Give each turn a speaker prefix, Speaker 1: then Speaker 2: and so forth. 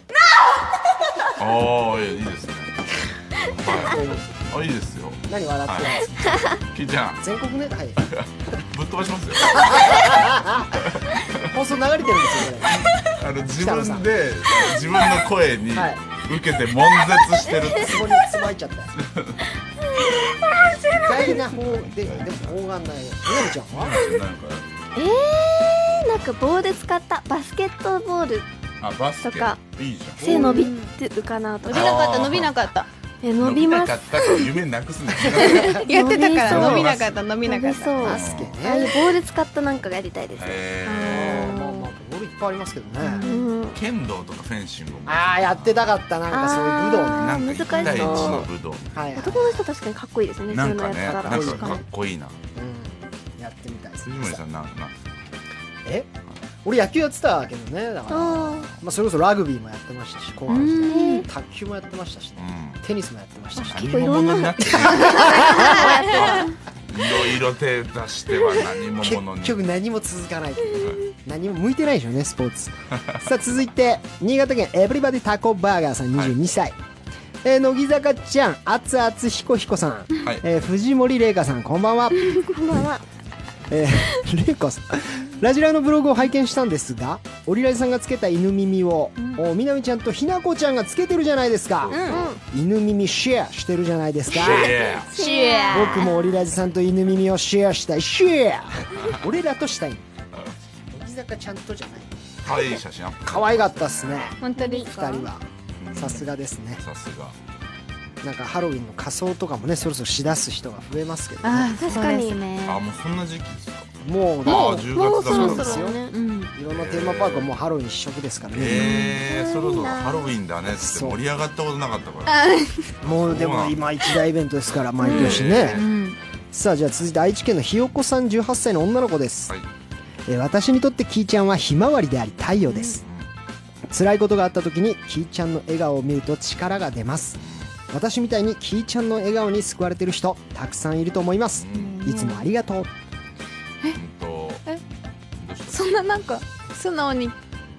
Speaker 1: ああいいですねはいあいいですよ
Speaker 2: 何笑ってるんですか
Speaker 1: キイちゃん
Speaker 2: 全国ねはい
Speaker 1: ぶっ飛ばしますよ
Speaker 2: 放送流れてるんです よこ
Speaker 1: あの自
Speaker 2: 北野さん
Speaker 1: 分で自分の声に
Speaker 2: はい
Speaker 1: 受けて悶絶してる
Speaker 2: れそこにつまいちゃった意外な方ででも方眼ないみなみちゃんは
Speaker 1: なんか
Speaker 3: えー、なんか棒で使ったバスケットボール
Speaker 1: あバス
Speaker 3: とか
Speaker 1: ケいいじゃん
Speaker 3: 背伸びてるかなと
Speaker 4: 伸
Speaker 3: か
Speaker 4: びなかった伸びなかった
Speaker 3: え伸びま
Speaker 1: なかっ
Speaker 3: す
Speaker 1: たから夢なくすんだよ
Speaker 4: やってたから伸
Speaker 3: 伸
Speaker 4: び
Speaker 3: び
Speaker 4: な
Speaker 1: な
Speaker 4: か
Speaker 1: か
Speaker 4: っ
Speaker 1: ったた
Speaker 4: 伸びな
Speaker 3: 伸
Speaker 4: かっ
Speaker 3: び
Speaker 4: た
Speaker 3: そう
Speaker 2: バ
Speaker 3: あ
Speaker 2: スケ
Speaker 3: あいう
Speaker 2: ね
Speaker 3: 棒で使ったなんかがやりたいですね
Speaker 1: へ
Speaker 2: まあまあボールいっぱいありますけど
Speaker 3: う
Speaker 2: ね
Speaker 3: ん
Speaker 1: ー剣道とかフェンシングも
Speaker 2: ああやってたかったなんかそういう武道ね
Speaker 3: あー
Speaker 1: なんか一対一の武道
Speaker 2: はいはい
Speaker 3: 男の人確かにかっこいいですね
Speaker 1: なん
Speaker 3: そう
Speaker 1: か
Speaker 3: いうの
Speaker 1: ね
Speaker 3: や
Speaker 1: な
Speaker 3: ったら
Speaker 1: ん
Speaker 3: 確
Speaker 1: か
Speaker 3: か
Speaker 1: か
Speaker 3: に
Speaker 1: っこいいな
Speaker 2: うんやってみたいです
Speaker 1: 藤森さんなんかな
Speaker 2: え俺野球やってたけどねだから、
Speaker 3: あ
Speaker 2: まあ、それこそラグビーもやってましたし後半
Speaker 4: う
Speaker 2: し
Speaker 4: ん
Speaker 2: 卓球もやってましたし、
Speaker 1: う
Speaker 2: ね
Speaker 1: ん
Speaker 2: テニスもやってましたし、
Speaker 3: 結構い
Speaker 1: 何
Speaker 3: ろ
Speaker 1: も
Speaker 3: んな
Speaker 1: のになってるいろいろ手出しては何もものに
Speaker 2: 結局何も続かないという何も向いてないでしょうねスポー ツさあ続いて新潟県エブリバディタコバーガーさん22歳、えー乃木坂ちゃん熱々ひこひこさん、
Speaker 1: はい
Speaker 2: えー藤森玲香さんこんばんは
Speaker 3: こんばんは
Speaker 2: えー、レイコさんラジラのブログを拝見したんですがオリラジさんがつけた犬耳を、おみなみちゃんとひなこちゃんがつけてるじゃないですか、犬耳シェアしてるじゃないですか
Speaker 1: ええ
Speaker 4: シュエ
Speaker 2: 僕もオリラジさんと犬耳をシェアしたいシェア俺らとしたいの乃木坂ちゃんとじゃない
Speaker 1: 可愛い写真アップ
Speaker 2: 可愛かったっすね
Speaker 4: 本当です
Speaker 2: 二
Speaker 4: か
Speaker 2: 人はさすがですね
Speaker 1: さすが
Speaker 2: なんかハロウィンの仮装とかもねそろそろしだす人が増えますけど、ね、
Speaker 4: ああ
Speaker 3: 確
Speaker 4: 確
Speaker 3: か
Speaker 4: か
Speaker 3: に
Speaker 4: にね
Speaker 1: あもうそんな時期ですか
Speaker 2: もう
Speaker 1: あ
Speaker 2: だ
Speaker 1: あ10
Speaker 3: もう
Speaker 1: 月
Speaker 3: そろ
Speaker 1: だ
Speaker 3: そ
Speaker 1: から
Speaker 3: ろね
Speaker 4: うん
Speaker 2: いろんなテーマパークはもうハロウィン一色ですからね、
Speaker 1: ええそろそろハロウィンだねっつって盛り上がったことなかったから
Speaker 2: もうでも今一大イベントですから毎年ね、
Speaker 4: うん
Speaker 2: さあじゃあ続いて愛知県のひよこさん18歳の女の子です、
Speaker 1: はい
Speaker 2: えー私にとってキイちゃんはひまわりであり太陽です、辛いことがあった時にキイちゃんの笑顔を見ると力が出ます私みたいにキイちゃんの笑顔に救われてる人たくさんいると思います、
Speaker 1: うん
Speaker 2: いつもありがとう
Speaker 1: うんと
Speaker 4: え
Speaker 1: どうした
Speaker 4: そんななんか素直に